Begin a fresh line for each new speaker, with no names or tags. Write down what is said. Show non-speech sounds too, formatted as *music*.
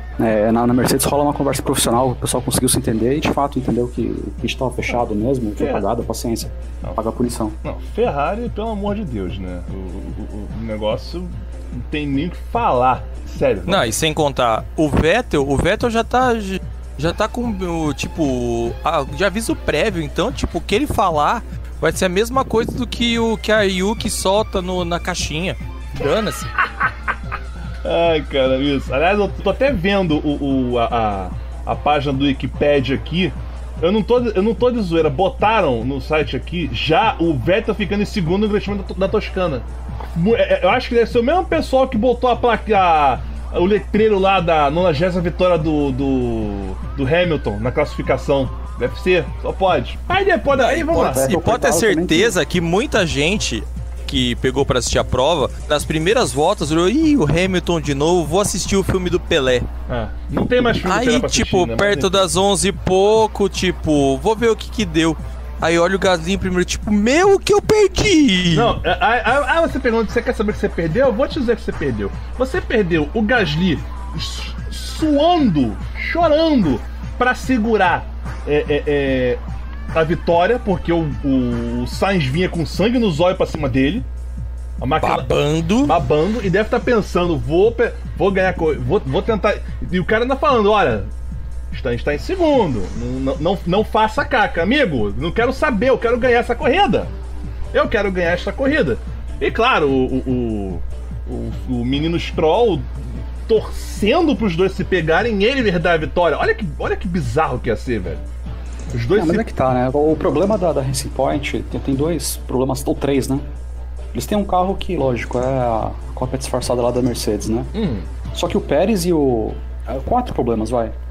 É, na, na Mercedes rola uma conversa profissional, o pessoal conseguiu se entender e de fato entendeu que o pit estava fechado mesmo, foi
É.
pagado, paciência,
Não.
paga a punição.
Não, Ferrari, pelo amor de Deus, né? O, o- o negócio não tem nem o que falar. Sério.
Não, e sem contar, o Vettel, o Vettel já tá. Já tá com o tipo. de aviso prévio, então, tipo, o que ele falar vai ser a mesma coisa do que o que a Yuki solta no, na caixinha. Dana-se. *laughs*
Ai, cara, isso. Aliás, eu tô até vendo o, o- a, a, a página do Wikipedia aqui. Eu não, tô, eu não tô de zoeira. Botaram no site aqui já o Vettel ficando em segundo no Prêmio da, da Toscana. É- é- Eu acho que deve ser o mesmo pessoal que botou a placa. a- o letreiro lá da 90 vitória do, do. do Hamilton na classificação. Deve ser, só pode. Aí depois. Aí vamos lá.
Pode, e pode ter certeza que muita gente que pegou pra assistir a prova, nas primeiras voltas, olhou, ih, o Hamilton de novo, vou assistir o filme do Pelé.
Ah, não tem mais filme
Aí,
pra assistir,
tipo,
né?
Perto das 11 e pouco, tipo, vou ver o que que deu. Aí olha o Gasly primeiro, tipo, meu, o que eu perdi?
Não, aí você pergunta, você quer saber que você perdeu? Eu vou te dizer que você perdeu. Você perdeu o Gasly su- suando, chorando, pra segurar é, é, é, a vitória, porque o, o Sainz vinha com sangue nos olhos pra cima dele. A máquina
Babando.
babando e deve estar pensando, vou, vou ganhar, vou, vou tentar. E o cara ainda falando, olha, está, está em segundo, não, não, não, faça caca, amigo, não quero saber, eu quero ganhar essa corrida. Eu quero ganhar essa corrida. E claro, o, o, o, o menino Stroll torcendo pros dois se pegarem e ele dar a vitória. Olha que, olha que bizarro que ia ser, velho. Os dois
É, mas é que tá, né? O problema da, da Racing Point tem, tem dois problemas, ou três, né? Eles têm um carro que, lógico, é a cópia disfarçada lá da Mercedes, né?
Hum,
Só que o Pérez e o. é, Quatro problemas, vai.